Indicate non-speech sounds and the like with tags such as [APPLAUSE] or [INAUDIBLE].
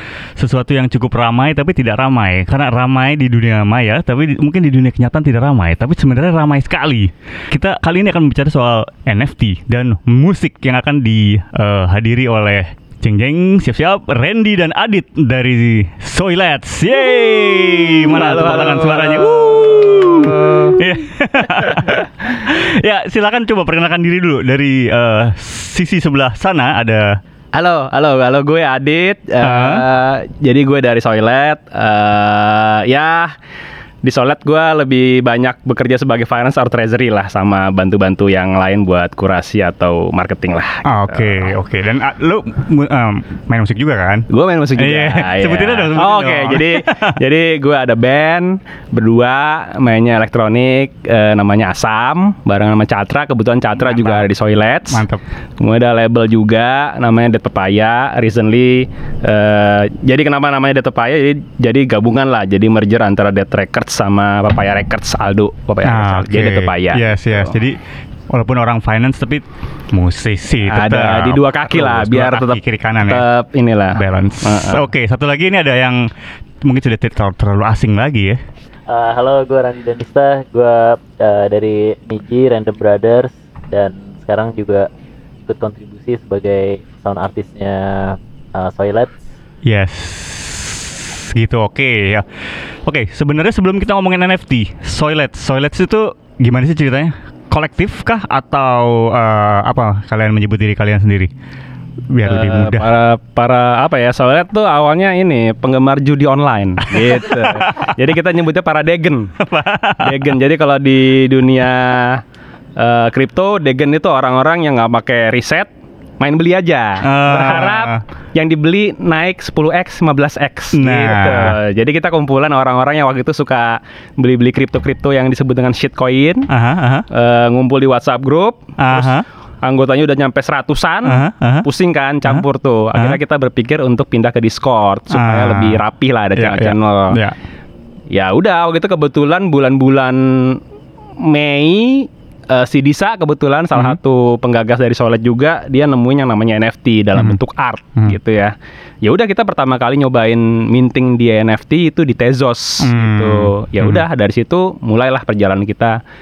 sesuatu yang cukup ramai tapi tidak ramai. Karena ramai di dunia maya, tapi di- mungkin di dunia kenyataan tidak ramai. Tapi sebenarnya ramai sekali. Kita kali ini akan bicara soal NFT dan musik yang akan dihadiri oleh Jeng Jeng, siap-siap, Randy dan Adit dari Soilets. Yeay! Mana tepuk tangan suaranya? Wuh. Iya. [LAUGHS] ya, silakan coba perkenalkan diri dulu dari eh, sisi sebelah sana ada Halo, halo, halo gue Adit. Eh, Ah. jadi gue dari Soilet. Eh, ya di Soilet gue lebih banyak bekerja sebagai finance or treasury lah sama bantu-bantu yang lain buat kurasi atau marketing lah. Ah, Oke, oke. Dan ah, lu em, main musik juga kan? Gue main musik juga. Iya, iya. sebutin aja dong, Oh, Oke, dong. jadi [LAUGHS] jadi gue ada band berdua mainnya elektronik eh, namanya Asam bareng sama Catra. Kebetulan Catra Mantap. juga ada di Soilets. Mantap. Kemudian ada label juga namanya Dead Papaya. Recently eh, jadi kenapa namanya Dead Papaya? Jadi jadi gabungan lah. Jadi merger antara Dead Records sama Papaya Records Aldo. Papaya Records. Ah, Aldo. Jadi Dead Papaya. Yes, yes. Gitu. Jadi walaupun orang finance tapi musisi tetap. ada di dua kaki lah Terus, dua biar kaki tetap kiri kanan ya. tetap inilah Balance. Heeh. Oke, satu lagi ini ada yang mungkin sudah tidak terlalu asing lagi ya. Uh, halo, gue Randy Danista. Gue uh, dari Niji Random Brothers dan sekarang juga ikut kontribusi sebagai sound artisnya uh, Soilet. Yes. Gitu oke ya. Oke, sebenarnya sebelum kita ngomongin NFT, Soilets, Soilets itu gimana sih ceritanya? Kolektif kah atau eh, apa kalian menyebut diri kalian sendiri? Biar lebih Eh, mudah. Para para apa ya? Soalnya tuh awalnya ini penggemar judi online [LAUGHS] gitu. Jadi kita nyebutnya para degen. [LAUGHS] degen. Jadi kalau di dunia eh, kripto, degen itu orang-orang yang nggak pakai riset, main beli aja. Ah. Berharap yang dibeli naik 10x, 15x Nah. gitu. Jadi kita kumpulan orang-orang yang waktu itu suka beli-beli kripto-kripto yang disebut dengan shitcoin. Aha, aha. Eh, ngumpul di WhatsApp grup, terus Aha. anggotanya udah nyampe seratusan, Aha, aha. pusing kan campur tuh. Akhirnya kita berpikir untuk pindah ke Discord supaya Ah. lebih rapi lah ada Ya, channel-channel. Ya. Ya udah waktu itu kebetulan bulan-bulan Mei eh, si Disa kebetulan salah Mhm. satu penggagas dari Solet juga dia nemuin yang namanya NFT dalam Mhm. bentuk art Mhm. gitu ya. Ya udah kita pertama kali nyobain minting di NFT itu di Tezos Hmm. gitu. Ya Mhm. udah dari situ mulailah perjalanan kita